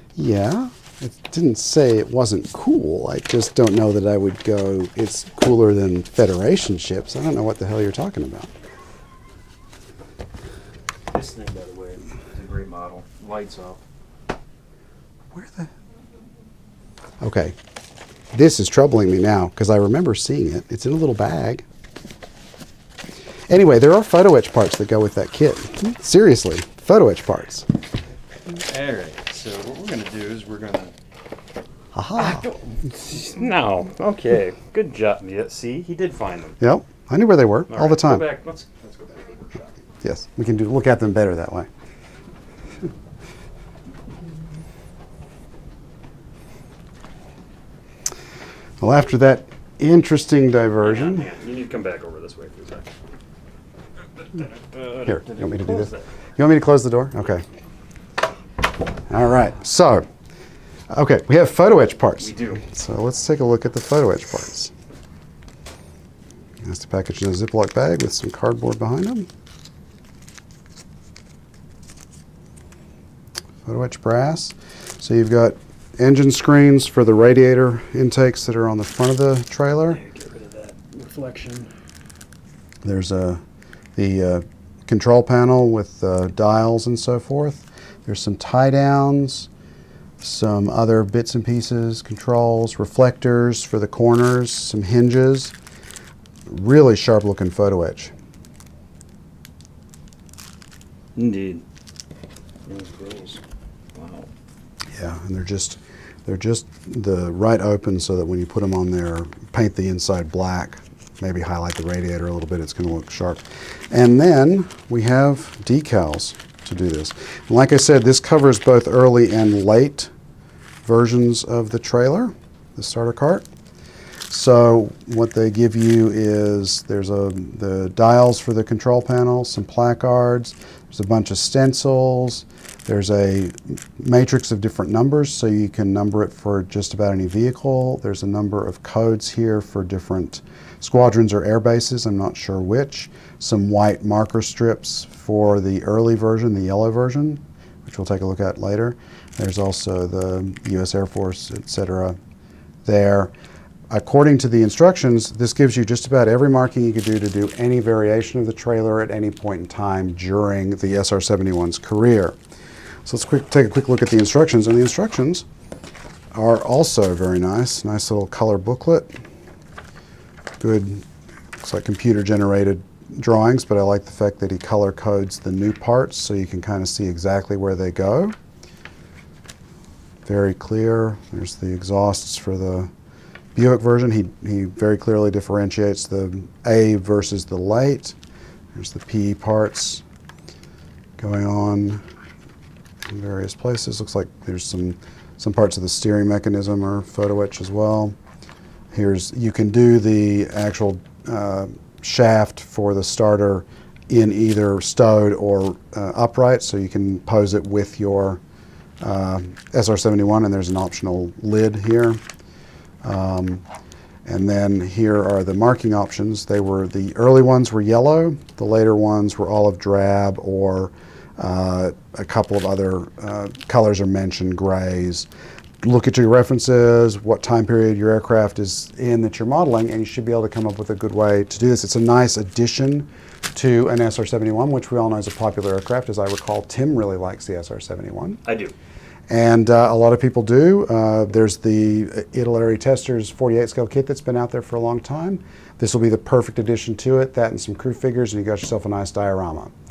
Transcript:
Yeah. It didn't say it wasn't cool. I just don't know that I would go, it's cooler than Federation ships. I don't know what the hell you're talking about. This thing, by the way, is a great model. Lights off. Where the? Okay. This is troubling me now because I remember seeing it. It's in a little bag. Anyway, there are photo etch parts that go with that kit. Seriously, photo etch parts. All right. So what we're gonna do is we're gonna. Aha. No. Okay. Good job. Yeah. See, he did find them. Yep. I knew where they were all, the right, time. Go back. Let's let's go back to the workshop. Yes, we can do look at them better that way. Well, after that interesting diversion, Yeah, you need to come back over this way for a here, you want me to do Close this? You want me to close the door? Okay. All right. So, Okay, we have photo etch parts. We do. So let's take a look at the photo etch parts. That's the package in a Ziploc bag with some cardboard behind them. Photo etch brass. So you've got engine screens for the radiator intakes that are on the front of the trailer. Get rid of that reflection. There's a the uh, control panel with uh, dials and so forth. There's some tie downs, some other bits and pieces, controls, reflectors for the corners, some hinges. Really sharp looking photo etch. Indeed. Those grills. Wow. Yeah, and they're just they're just the right open so that when you put them on there, paint the inside black, maybe highlight the radiator a little bit, it's going to look sharp. And then we have decals to do this. And like I said, this covers both early and late versions of the trailer, the starter cart. So what they give you is there's a the dials for the control panel, some placards, there's a bunch of stencils, there's a matrix of different numbers so you can number it for just about any vehicle. There's a number of codes here for different squadrons or air bases, I'm not sure which. Some white marker strips for the early version, the yellow version, which we'll take a look at later. There's also the U.S. Air Force, etc. there. According to the instructions, this gives you just about every marking you could do to do any variation of the trailer at any point in time during the SR-71's career. So let's quick, take a quick look at the instructions. And the instructions are also very nice. Nice little color booklet. Good, looks like computer generated drawings, but I like the fact that he color codes the new parts so you can kind of see exactly where they go. Very clear. There's the exhausts for the Buick version. He, he very clearly differentiates the A versus the light. There's the PE parts going on in various places. Looks like there's some some parts of the steering mechanism are photo etch as well. Here's you can do the actual uh, shaft for the starter in either stowed or uh, upright, so you can pose it with your uh, SR71, and there's an optional lid here. Um, and then here are the marking options. They were the early ones were yellow, the later ones were olive drab or uh, a couple of other uh, colors are mentioned, grays. Look at your references, what time period your aircraft is in that you're modeling, and you should be able to come up with a good way to do this. It's a nice addition to an SR-71, which we all know is a popular aircraft. As I recall, Tim really likes the SR-71. I do. And uh, a lot of people do. Uh, there's the Italeri Testors 48 scale kit that's been out there for a long time. This will be the perfect addition to it. That and some crew figures, and you got yourself a nice diorama.